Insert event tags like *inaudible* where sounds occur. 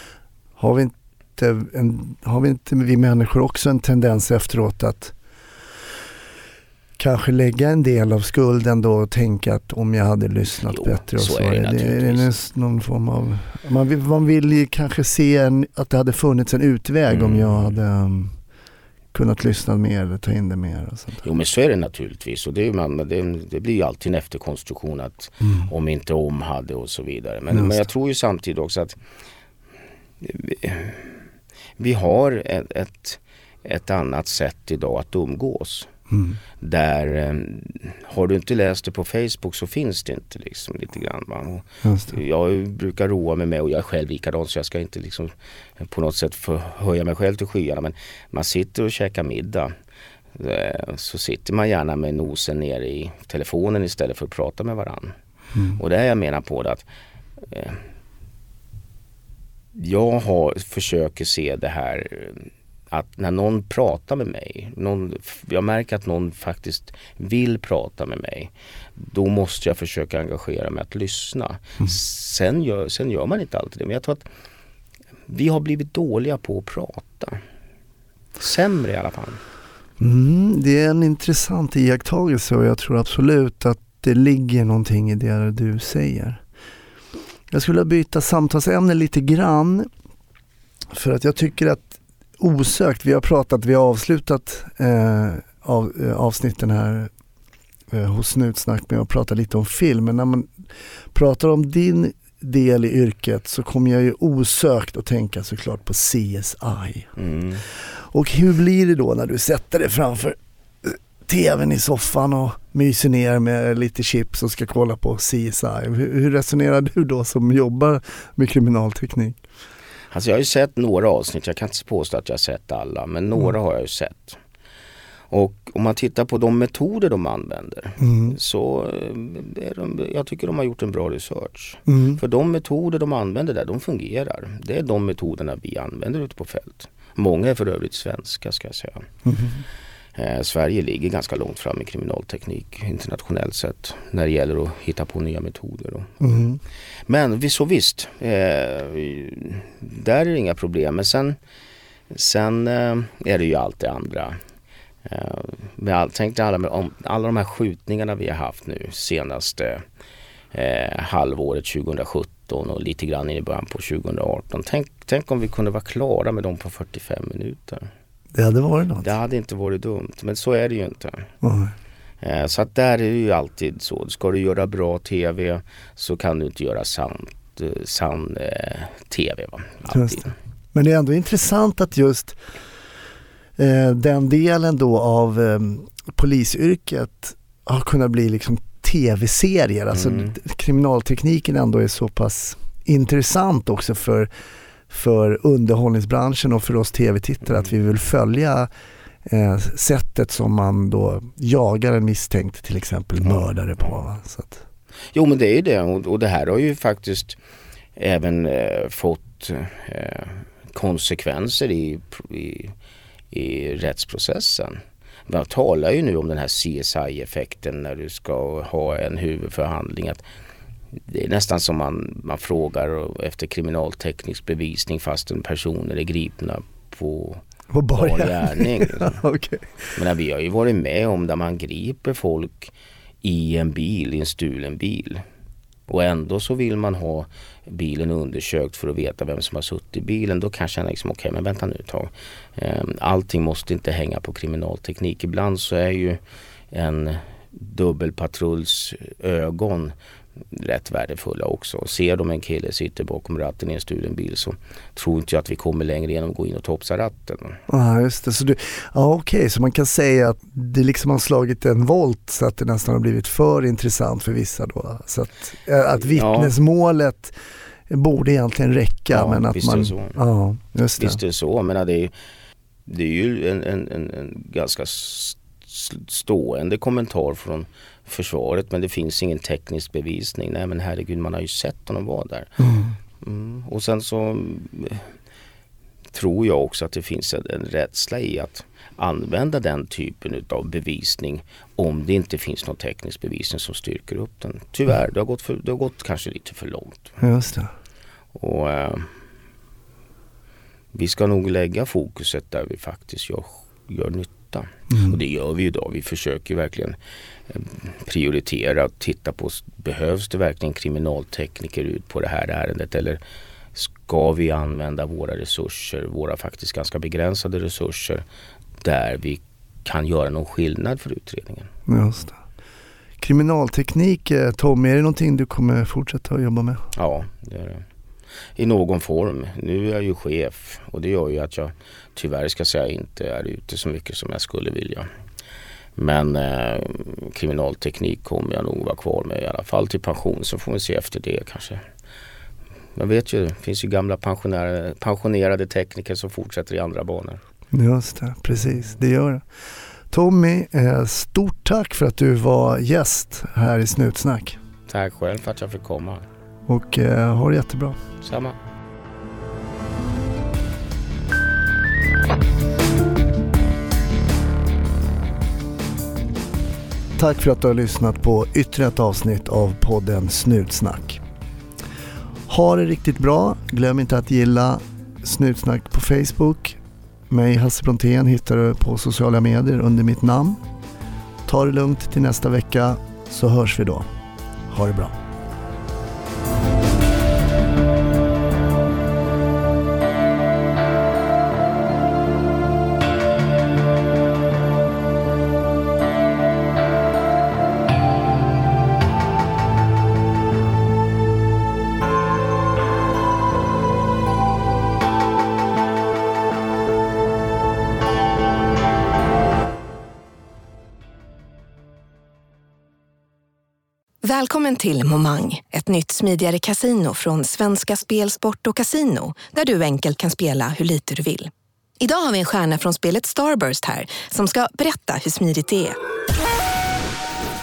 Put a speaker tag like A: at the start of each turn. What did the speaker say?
A: Har, vi inte en, har vi inte vi människor också en tendens efteråt att kanske lägga en del av skulden då och tänka att om jag hade lyssnat
B: Jo,
A: bättre och
B: så
A: så.
B: är det
A: är det, är det
B: naturligtvis.
A: någon form av, man vill, man vill ju kanske se en, att det hade funnits en utväg om
B: Mm.
A: jag hade um, kunnat lyssna mer eller ta in det mer. Och sånt.
B: Jo men så är det naturligtvis och det, är, man, det, det blir ju alltid en efterkonstruktion att
A: Mm.
B: om inte om hade och så vidare. Men,
A: Just
B: men jag tror ju samtidigt också att vi, vi har ett, ett, ett annat sätt idag att umgås.
A: Mm.
B: Där eh, har du inte läst det på Facebook så finns det inte liksom lite grann. Jag brukar roa mig med och jag är själv likadan så jag ska inte liksom på något sätt förhöja mig själv till skyarna. Men man sitter och käkar middag. eh, Så sitter man gärna med nosen nere i telefonen istället för att prata med varandra.
A: Mm.
B: Och det är jag menar på det att eh, jag har, försöker se det här att när någon pratar med mig, någon, jag märker att någon faktiskt vill prata med mig, då måste jag försöka engagera mig att lyssna. Sen, gör, sen gör man inte alltid det, men jag tror att vi har blivit dåliga på att prata. Sämre i alla fall.
A: Mm, det är en intressant iakttagelse och jag tror absolut att det ligger någonting i det du säger. Jag skulle byta samtalsämne lite grann. För att jag tycker att osökt, vi har pratat, vi har avslutat eh, av, eh, avsnitten här eh, hos Snutsnack med att prata lite om film. Men när man pratar om din del i yrket så kommer jag ju osökt att tänka såklart på CSI.
B: Mm.
A: Och hur blir det då när du sätter dig framför eh, tvn i soffan och myser ner med lite chips och ska kolla på CSI? Hur, hur resonerar du då som jobbar med kriminalteknik?
B: Alltså jag har ju sett några avsnitt, jag kan inte påstå att jag har sett alla, men några
A: Mm.
B: har jag ju sett. Och om man tittar på de metoder de använder
A: Mm.
B: så eh, är de, jag tycker de har gjort en bra research.
A: Mm.
B: För de metoder de använder där, de fungerar. Det är de metoderna vi använder ute på fält. Många är för övrigt svenska ska jag säga. Eh, Sverige ligger ganska långt fram i kriminalteknik internationellt sett när det gäller att hitta på nya metoder.
A: Mm.
B: men vi- så visst, eh, där är det inga problem. Men sen, sen eh, är det ju allt det andra. Eh, all, tänk dig alla, om alla de här skjutningarna vi har haft nu senaste eh, halvåret 2017 och lite grann in i början på 2018. Tänk, tänk om vi kunde vara klara med dem på 45 minuter.
A: Det hade varit något.
B: Det hade inte varit dumt, men så är det ju inte. Eh, Så att där är det ju alltid så. Ska du göra bra TV så kan du inte göra sant, eh, sann eh, TV. Va?
A: Men det är ändå intressant att just eh, den delen då av eh, polisyrket har kunnat bli liksom tv-serier. Alltså
B: Mm.
A: kriminaltekniken ändå är så pass intressant också för, för underhållningsbranschen och för oss tv-tittare att vi vill följa eh, sättet som man då jagar en misstänkt till exempel mördare på. Va? Så att,
B: Jo men det är ju det och, och det här har ju faktiskt även eh, fått eh, konsekvenser i, i, i rättsprocessen. Man talar ju nu om den här CSI-effekten när du ska ha en huvudförhandling. Att det är nästan som man, man frågar efter kriminalteknisk bevisning fastän personer är gripna på
A: på bar gärning. *laughs*
B: Men vi har ju varit med om där man griper folk i en bil, i en stulen bil. och ändå så vill man ha bilen undersökt för att veta vem som har suttit i bilen. Då kan jag känna liksom, okej okay, men vänta nu ett tag. Ehm, allting måste inte hänga på kriminalteknik. Ibland så är ju en dubbelpatrulls ögon rätt värdefulla också. Ser de en kille sitter bakom ratten i en stulen bil så tror inte jag att vi kommer längre genom att gå in och topsa ratten.
A: Ja just det, så du, ja, okej okay. så man kan säga att det liksom har slagit en volt så att det nästan har blivit för intressant för vissa då. Så att, eh, att vittnesmålet ja. borde egentligen räcka
B: ja,
A: men att
B: visst
A: man...
B: Är det så.
A: Ja, just det.
B: Visst är det så, men det är, det är ju en, en, en, en ganska stående kommentar från försvaret men det finns ingen teknisk bevisning. Nej men herregud man har ju sett honom vara där. Mm. Mm. Och sen så eh, tror jag också att det finns en, en rädsla i att använda den typen av bevisning om det inte finns någon teknisk bevisning som styrker upp den. Tyvärr, det har gått, för, det har gått kanske lite för långt.
A: Just det.
B: Och eh, Vi ska nog lägga fokuset där vi faktiskt gör, gör nytta nytta. Mm. Och det gör vi idag. Vi försöker verkligen eh, prioritera och titta på behövs det verkligen kriminaltekniker ut på det här ärendet eller ska vi använda våra resurser, våra faktiskt ganska begränsade resurser där vi kan göra någon skillnad för utredningen.
A: Just det. Kriminalteknik, eh, Tommy, är det någonting du kommer fortsätta att jobba med?
B: Ja, det är det i någon form. Nu är jag ju chef och det gör ju att jag tyvärr ska säga inte är ute så mycket som jag skulle vilja. Men eh, kriminalteknik kommer jag nog vara kvar med i alla fall till pension så får vi se efter det kanske. Jag vet ju, det finns ju gamla pensionerade, tekniker som fortsätter i andra banor.
A: Just det, precis det gör det. Tommy, eh, stort tack för att du var gäst här i Snutsnack.
B: Tack själv för att jag fick komma.
A: Och eh, ha det jättebra.
B: Samma.
A: Tack för att du har lyssnat på ytterligare ett avsnitt av podden Snutsnack. Ha det riktigt bra. Glöm inte att gilla Snutsnack på Facebook. Mig, Hasse Brontén, hittar du på sociala medier under mitt namn. Ta det lugnt till nästa vecka så hörs vi då. Ha det bra.
C: Välkommen till Momang, ett nytt smidigare casino från Svenska Spel, Sport och Casino där du enkelt kan spela hur lite du vill. Idag har vi en stjärna från spelet Starburst här som ska berätta hur smidigt det är.